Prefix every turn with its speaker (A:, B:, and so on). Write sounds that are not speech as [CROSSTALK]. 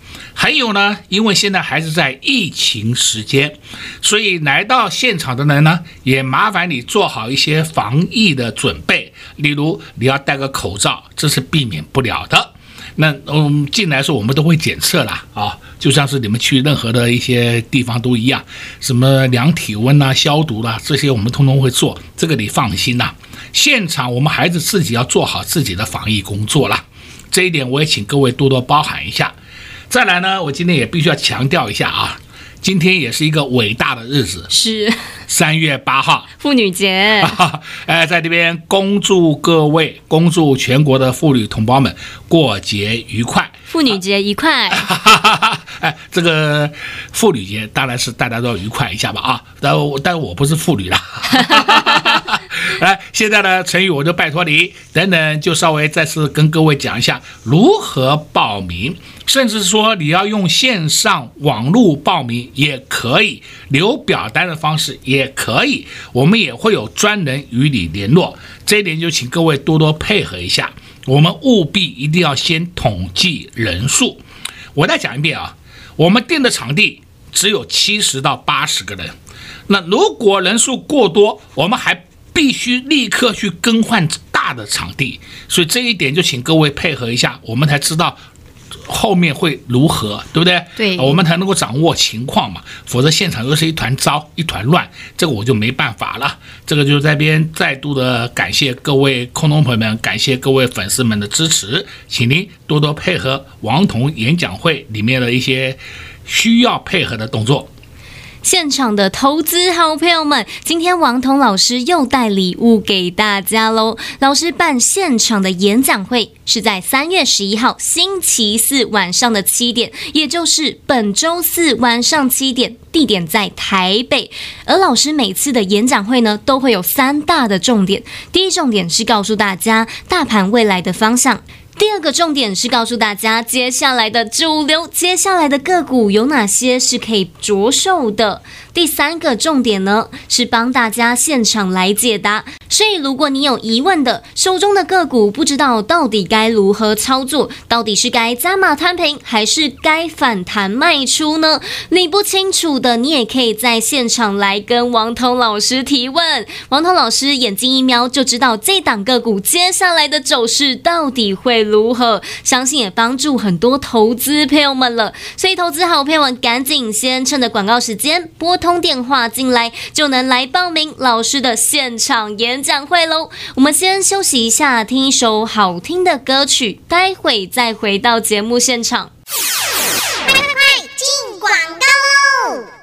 A: 还有呢，因为现在还是在疫情时间，所以来到现场的人呢，也麻烦你做好一些防疫的准备，例如你要戴个口罩，这是避免不了的。那嗯，进来时候我们都会检测啦，啊，就像是你们去任何的一些地方都一样，什么量体温啊、消毒啦、啊，这些我们通通会做，这个你放心呐。现场我们孩子自己要做好自己的防疫工作啦，这一点我也请各位多多包涵一下。再来呢，我今天也必须要强调一下啊，今天也是一个伟大的日子，
B: 是
A: 三月八号
B: 妇女节。[LAUGHS]
A: 哎，在这边恭祝各位，恭祝全国的妇女同胞们过节愉快，
B: 妇女节愉快。[LAUGHS]
A: 哎，这个妇女节当然是大家都要愉快一下吧啊，但但我不是妇女啦。[LAUGHS] [LAUGHS] 来，现在呢，陈宇我就拜托你，等等就稍微再次跟各位讲一下如何报名，甚至说你要用线上网络报名也可以，留表单的方式也可以，我们也会有专人与你联络。这一点就请各位多多配合一下，我们务必一定要先统计人数。我再讲一遍啊，我们订的场地只有七十到八十个人，那如果人数过多，我们还必须立刻去更换大的场地，所以这一点就请各位配合一下，我们才知道后面会如何，对不对？
B: 对，
A: 我们才能够掌握情况嘛，否则现场又是一团糟、一团乱，这个我就没办法了。这个就在边再度的感谢各位空中朋友们，感谢各位粉丝们的支持，请您多多配合王彤演讲会里面的一些需要配合的动作。
B: 现场的投资好朋友们，今天王彤老师又带礼物给大家喽！老师办现场的演讲会是在三月十一号星期四晚上的七点，也就是本周四晚上七点，地点在台北。而老师每次的演讲会呢，都会有三大的重点。第一重点是告诉大家大盘未来的方向。第二个重点是告诉大家，接下来的主流，接下来的个股有哪些是可以着手的。第三个重点呢，是帮大家现场来解答。所以，如果你有疑问的，手中的个股不知道到底该如何操作，到底是该加码摊平，还是该反弹卖出呢？你不清楚的，你也可以在现场来跟王彤老师提问。王彤老师眼睛一瞄就知道这档个股接下来的走势到底会如何，相信也帮助很多投资朋友们了。所以，投资好朋友们赶紧先趁着广告时间拨通。电话进来就能来报名老师的现场演讲会喽。我们先休息一下，听一首好听的歌曲，待会再回到节目现场。
C: 快快快，进广告喽！